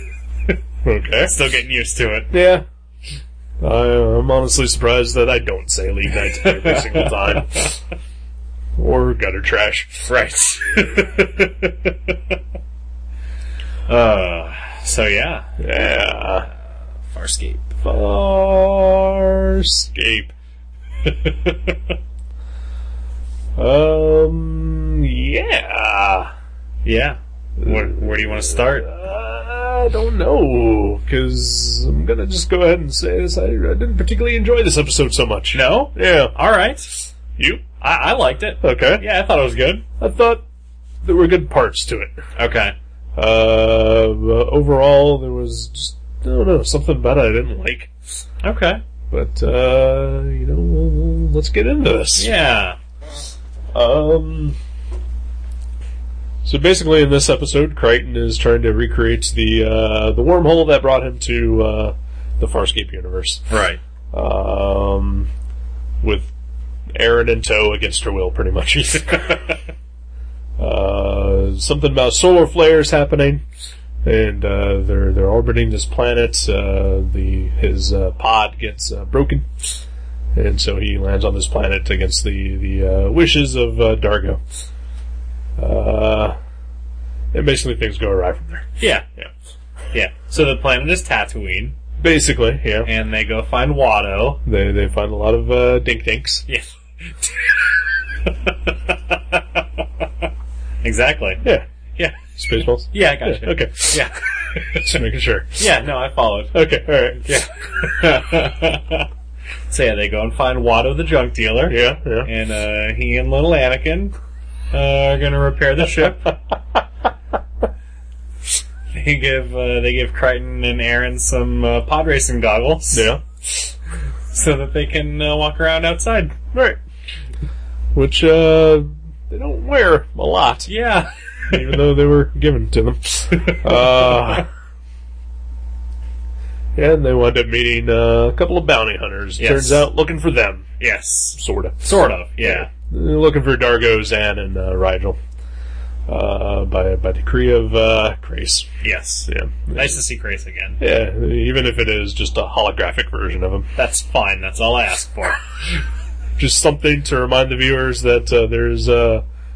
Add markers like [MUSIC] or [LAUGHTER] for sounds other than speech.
Okay. Still getting used to it. Yeah. I, I'm honestly surprised that I don't say league nights every single time. Or gutter trash. [LAUGHS] Right. uh, so yeah, Yeah. Farscape. Farscape. [LAUGHS] Um, yeah. Yeah. Where, where do you want to start? I don't know, because I'm gonna just go ahead and say this. I, I didn't particularly enjoy this episode so much. No. Yeah. All right. You? I, I liked it. Okay. Yeah, I thought it was good. I thought there were good parts to it. Okay. Uh, but overall, there was just, I don't know, something about it I didn't like. Okay. But, uh, you know, we'll, we'll- let's get into this. Yeah. Um, so basically, in this episode, Crichton is trying to recreate the, uh, the wormhole that brought him to, uh, the Farscape universe. [LAUGHS] Right. um, with Aaron in tow against her will, pretty much. [LAUGHS] uh, something about solar flares happening, and uh, they're they're orbiting this planet. Uh, the his uh, pod gets uh, broken, and so he lands on this planet against the the uh, wishes of uh, Dargo. Uh, and basically, things go awry from there. Yeah. Yeah. Yeah. So the planet is Tatooine, Basically, yeah, and they go find Watto. they they find a lot of uh, dink dinks. Yeah. [LAUGHS] exactly. Yeah, Yeah. spaceballs. Yeah, I gotcha. Okay. Yeah. [LAUGHS] Just making sure. Yeah, no, I followed. Okay, alright. Yeah. [LAUGHS] so yeah, they go and find Watto the junk dealer. Yeah, yeah. And uh, he and little Anakin uh, are gonna repair the ship. [LAUGHS] they give uh, they give Crichton and Aaron some uh, pod racing goggles. Yeah. So that they can uh, walk around outside. Right. Which, uh, they don't wear a lot, [LAUGHS] [LAUGHS] Yeah. even though they were given to [LAUGHS] them. Uh, yeah, and they wind up meeting uh, a couple of bounty hunters. Yes. Turns out looking for them, yes. sorta. Sort of, yeah. They're looking for Dargo, Zan, and uh, Rigel. Uh, by by decree of uh, Grace. Yes. Yeah. Nice to see Grace again. Yeah, even if it is just a holographic version of him. That's fine. That's all I ask [LAUGHS] for. just something to remind the viewers that uh, there's uh,